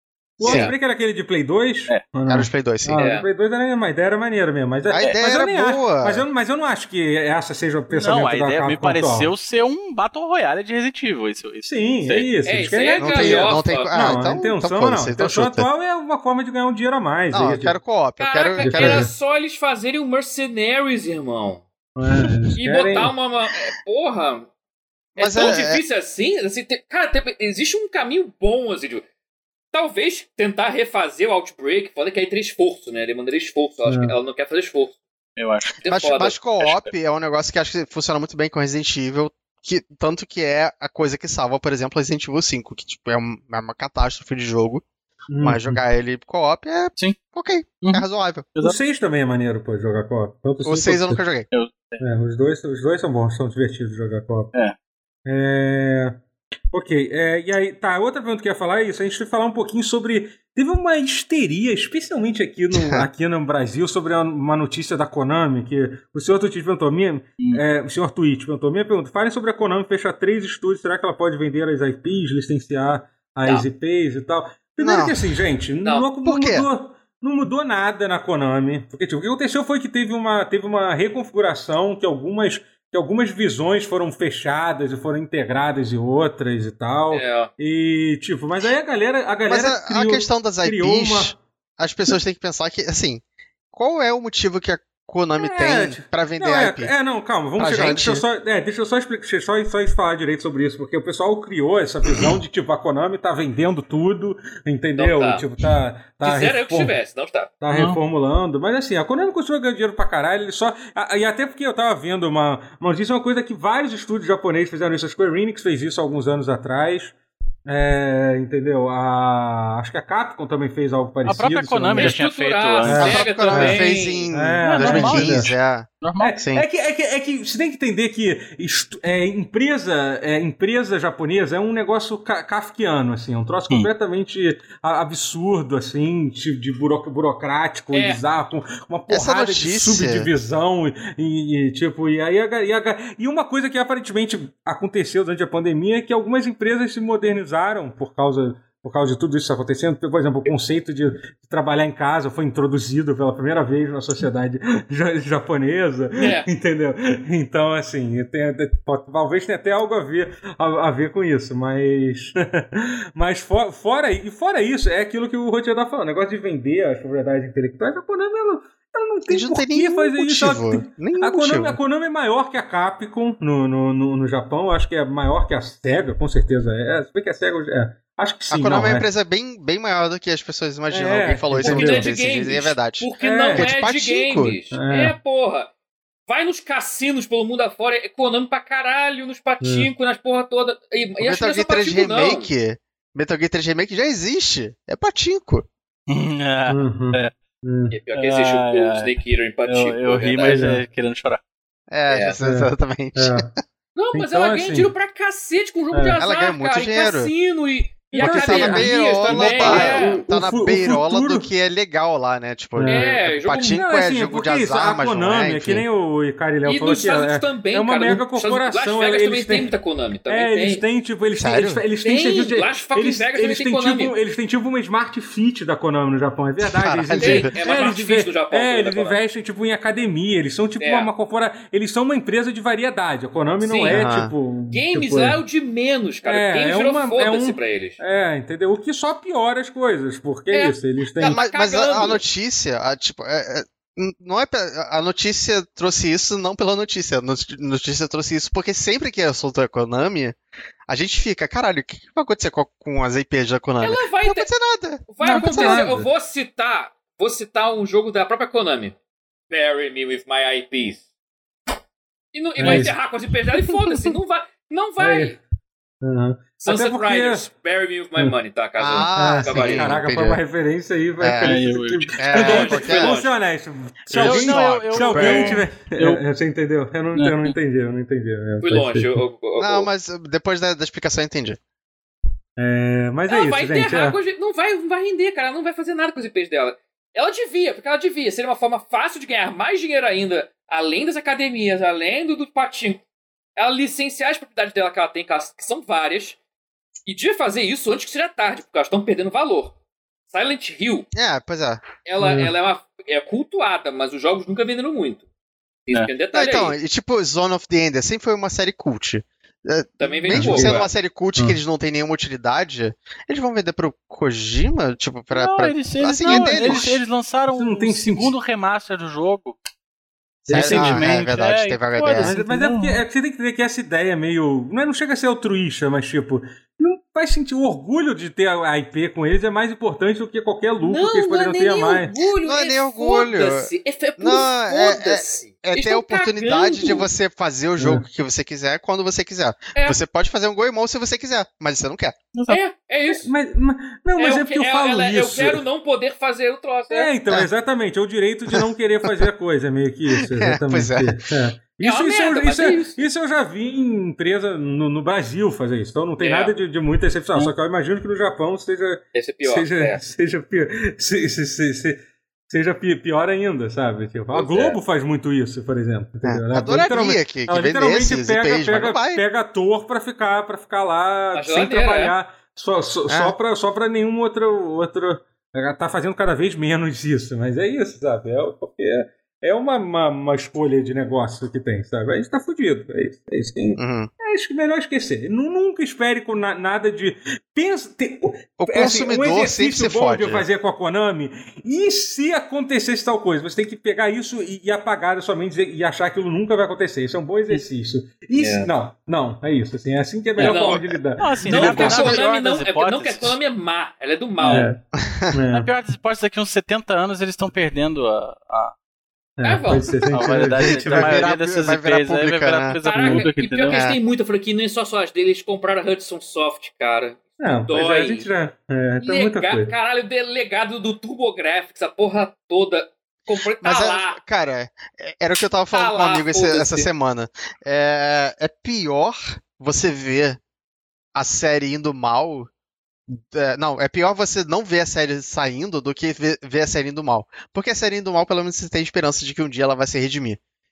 O Sim. Outbreak era aquele de Play 2? É. Ou não? Era os Play 2, sim. Ah, É. o Play 2 era uma ideia era maneira mesmo. Mas, é, A ideia Ah, mas eu era nem acho- boa. mas, eu, mas eu não acho que essa seja o pensamento Não, a da ideia me Capcom atual. pareceu ser um Battle Royale de Resident Evil. Isso, isso. Sim, é Sei. isso. É, eles isso querem aí é ganhar Não tem, dinheiro. ganhar. não tem. galhofa. Ah, não, então, a intenção então não. foda-se, A então intenção chuta. atual é uma forma de ganhar um dinheiro a mais. Não, aí, eu quero co-op, eu quero. Caraca, Eu era quero... só eles fazerem um Mercenaries, irmão. tipo, é, eles E querem- botar uma. uma- é, Porra! É Mas tão é- difícil assim? assim tem- cara, tem- existe um caminho bom, assim, de- Talvez tentar refazer o Outbreak, foda que aí tem esforço, né? Demandaria esforço. Eu acho É. que ela não quer fazer esforço. Eu acho. Isso É Mas, foda. mas co-op é um negócio que acho que funciona muito bem com Resident Evil. Que, tanto que é a coisa que salva, por exemplo, Resident Evil 5, que tipo, é, um- é uma catástrofe de jogo. Hum. Mas jogar ele co-op é. Sim. Ok, Uhum. é razoável. O 6 também é maneiro, pô, jogar co-op. Tanto o cinco Vocês eu quanto o nunca joguei. É, os dois, os dois são bons, são divertidos de jogar Copa. É. É, Ok, é, e aí, tá, outra pergunta que eu ia falar é isso, a gente vai falar um pouquinho sobre, teve uma histeria, especialmente aqui no, aqui no Brasil, sobre a- uma notícia da Konami, que o senhor Twitch perguntou, minha, é, o senhor Twitch perguntou, minha pergunta, falem sobre a Konami fechar três estúdios, será que ela pode vender as IPs, licenciar as IPs e tal? Primeiro Não. que assim, gente, não, Não. não Por quê? mudou... Não mudou nada na Konami. Porque, tipo, o que aconteceu foi que teve uma, teve uma reconfiguração, que algumas, que algumas visões foram fechadas e foram integradas em outras e tal. É. E, tipo, mas aí a galera. A galera Mas a, a criou- questão das criou IPs, uma- as pessoas têm que pensar que, assim, qual é o motivo que a Konami É, tem tipo, pra vender Não, é, IP? é, não, calma, vamos Pra chegar. gente- Deixa eu só, é, deixa eu só, explicar, deixa eu só, só falar direito sobre isso, porque o pessoal criou essa visão de, tipo, a Konami tá vendendo tudo, entendeu? Não tá. Tipo, tá. tá Quisera eu que reform- estivesse, não está. Tá Não. reformulando. Mas assim, a Konami continua ganhando dinheiro pra caralho, ele só. a- E até porque eu tava vendo uma, uma notícia, uma coisa que vários estúdios japoneses fizeram isso. A Square Enix fez isso alguns anos atrás. É, entendeu? A, acho que a Capcom também fez algo parecido. própria se eu não Konami me já engano. tinha feito Estruturar, antes. É. a Sega própria Konami Konami também. fez em É, 2015, é. Normal. Sim. É que, é que, é que você tem que entender que est- é, empresa, é, empresa japonesa é um negócio ca- kafkiano, assim, é um troço Sim. completamente a- absurdo, assim, de, de buro- burocrático e É. bizarro, com uma Essa porrada de notícia- subdivisão e, e- e, tipo, e aí a ga- e, a ga- e uma coisa que aparentemente aconteceu durante a pandemia é que algumas empresas se modernizaram por causa por causa de tudo isso acontecendo. Por exemplo, o conceito de trabalhar em casa foi introduzido pela primeira vez na sociedade ja- japonesa, É. entendeu? Então, assim, tem- tem- pode- talvez tenha até algo a ver, a, a ver com isso, mas. mas fo- fora, e fora isso, é aquilo que o Rotier tá falando: o negócio de vender as propriedades intelectuais, a Konami ela, ela não tem Eles não por tem que nenhum fazer isso. ela motivo. né? tem- Nenhum a Konami, motivo. a Konami é maior que a Capcom no, no, no, no Japão. Acho que é maior que a SEGA, com certeza. É, se bem que a SEGA. hoje- É, acho que sim. A Konami não, é é. uma empresa bem, bem maior do que as pessoas imaginam. É, Alguém falou isso no Porque Porque não é não é vídeo de desses dias, games. e é verdade. Porque É. não Porque é é de de, pachinko. games. É. É. porra. Vai nos cassinos pelo mundo afora, é Konami pra caralho, nos patinco, É. nas porra toda. E, O e as Metal crianças Gear 3 patinco não. é Remake. Metal Gear 3 Remake já existe. É patinco. É, Uhum. É. Hum. E é pior que existe o Ai, Cold ai. Snake Eater em patinco. Eu, Tipo, eu é ri, verdade. mas verdade. é, querendo chorar. É, É. exatamente. É. Não, mas Então, ela ganha assim, dinheiro pra cacete com jogo é. de Ela azar, ganha muito cara, dinheiro. em cassino e, e Porque tá na academias beirola também. da- é. o- Tá o na fu- o beirola futuro- do que é legal lá, né? Tipo, É, jogo- patinco Não, é assim, jogo de porque isso, azar, a mas não Konami, é, é que enfim. nem o Carilhão E falou nos que Estados ela Unidos é, também, é uma cara. mega Nos Estados- corporação, Las Vegas eles também têm- tem muita Konami. Também É, eles tem. têm, tipo, eles têm, Sério? eles, eles têm Tem, serviço de. Las fucking Eles, eles Vegas também têm tem tipo, Konami. eles têm tipo uma Smart Fit da Konami no Japão, é verdade. Eles Caralho. investem- Tem, é uma eles parte difícil inve- do Japão. é, né, eles Konami? investem tipo em academia, eles são tipo É. uma, uma corpora, eles são uma empresa de variedade. A Konami não Sim. é Aham. tipo Games tipo, é o de menos, cara. É, Games é virou uma- é foda-se um- pra eles. É, entendeu? O que só piora as coisas, porque é É. isso, eles têm Tá, mas, mas a, cagando. a notícia, a, tipo, é- é- n- não é pe- a notícia trouxe isso não pela notícia, a noti- notícia trouxe isso porque sempre que é assunto da Konami, a gente fica, caralho, o que, que vai acontecer com, a- com as IPs da Konami? Ela vai Não ter- vai acontecer nada. Vai Não, acontecer. nada. Eu vou citar. Vou citar um jogo da própria Konami. Bury me with my IPs. E, não, e É vai isso. enterrar com as IPs dela e foda-se. Não vai. Não vai. É. Aham. Sunset Até porque- Riders. Bury me with my Hum. money, tá? Caso Ah, sim, acabaria. caraca, foi entendi. uma referência aí, foi uma É, referência eu- que- É, Longe, porque- foi Vamos longe. ser honestos. Se Eu- alguém, não, eu- eu- se alguém eu- tiver. eu- É, você entendeu? Eu não, eu não entendi, eu não entendi. É, Fui pode longe. ser. Eu, eu- eu- Não, eu- mas depois da, da explicação eu entendi. É, mas é ela isso, vai gente. enterrar é. com as IPs. Não vai, não vai render, cara. Ela não vai fazer nada com as IPs dela. Ela devia, porque ela devia. Seria uma forma fácil de ganhar mais dinheiro ainda, além das academias, além do, do patinho. Ela licenciar as propriedades dela que ela tem, que elas- que são várias, e devia fazer isso antes que seja tarde, porque elas estão perdendo valor. Silent Hill, É, pois é. ela, Hum. ela é, uma- é cultuada, mas os jogos nunca venderam muito. Isso É. tem um Não, detalhe então, aí. e tipo, Zone of the Ender sempre foi uma série cult. Também vende Mesmo pouco. sendo é. uma série cult Hum. que eles não têm nenhuma utilidade, eles vão vender pro Kojima? Tipo, pra. não, pra- eles, eles, assim, é não, deles. eles, eles lançaram Isso não tem o segundo remaster do jogo. Sério? recentemente, Ah, é verdade, é, teve a e HDR. foda-se. Mas, mas é porque é porque você tem que entender que essa ideia é meio. Não, é, não chega a ser altruísta, mas tipo. Não faz sentir o orgulho de ter a IP com eles é mais importante do que qualquer lucro que eles poderiam ter a mais. é orgulho, Não é nem orgulho. foda-se, É, é puro Não, é- é- foda-se. É Eles ter a tão oportunidade de cagando. você fazer o É. jogo que você quiser quando você quiser. É. Você pode fazer um Goemon se você quiser, mas você não quer. É, é isso. Mas, mas- não, mas é, o porque eu que- falo ela- isso. Eu quero não poder fazer o troço. É, né? então, É. exatamente. É o direito de não querer fazer a coisa, é meio que isso, É, exatamente. pois é. É. É uma Isso, isso, merda, eu, mas isso, é é- isso. isso eu já vi em empresa no, no Brasil fazer isso, então não tem É. nada de, de muita excepção. Hum. Só que eu imagino que no Japão seja, Deve ser pior. seja, é. seja, pior, se- se- se- se- seja pi- pior ainda, sabe? Tipo, a Pois é. Globo faz muito isso, por exemplo. Entendeu? Ela literalmente- É, Adoraria que, ela que vendesse pega, IPs, mas pega, não vai. pega ator pra ficar, pra ficar lá Na sem geladeira, trabalhar, só, só, É. só, pra, só pra nenhum outro, outro. Ela tá fazendo cada vez menos isso, mas é isso, sabe? É, o- porque é uma, uma, uma escolha de negócio que tem, sabe? A gente tá fudido. É isso. É isso que- Uhum. é isso que é melhor esquecer. Nu- Nunca espere com na- nada de. Pensa, tem- O é assim, consumidor um sempre exercício se bom fode. é. né? de eu fazer com a Konami. E se acontecesse tal coisa? Você tem que pegar isso e, e apagar da sua mente e dizer- e achar que aquilo nunca vai acontecer. Isso é um bom exercício. E se- É. Não, não, é isso. Assim, é assim que é a melhor É, não. forma de lidar. Não, assim, Não, na Ele porque a pior, passa- na Konami pior não. das É porque não que a hipóteses. Konami é má, ela é do mal. É. Na É, pior das hipóteses, daqui uns 70 anos eles estão perdendo a, a, é, Ah, pode ser, a tem que ser- variedade gente, da vai maioria virar- dessas vai IPs. virar Aí vai pública, né? virar coisa Caraca, pública, e pior entendeu? que eles É. têm muita franquia, nem só só as deles, eles compraram a Hudson Soft, cara. Não, pois é, a gente já. É, tem muita Lega- coisa. Caralho, delegado do TurboGrafx, a porra toda. Comprei, tá Mas, lá. é- cara, é- era o que eu tava falando Tá com um lá, amigo esse- foda-se. essa semana. É, é pior você ver a série indo mal. é, não, é pior você não ver a série saindo do que ver, ver a série indo mal. Porque a série indo mal, pelo menos você tem esperança de que um dia ela vai se redimir.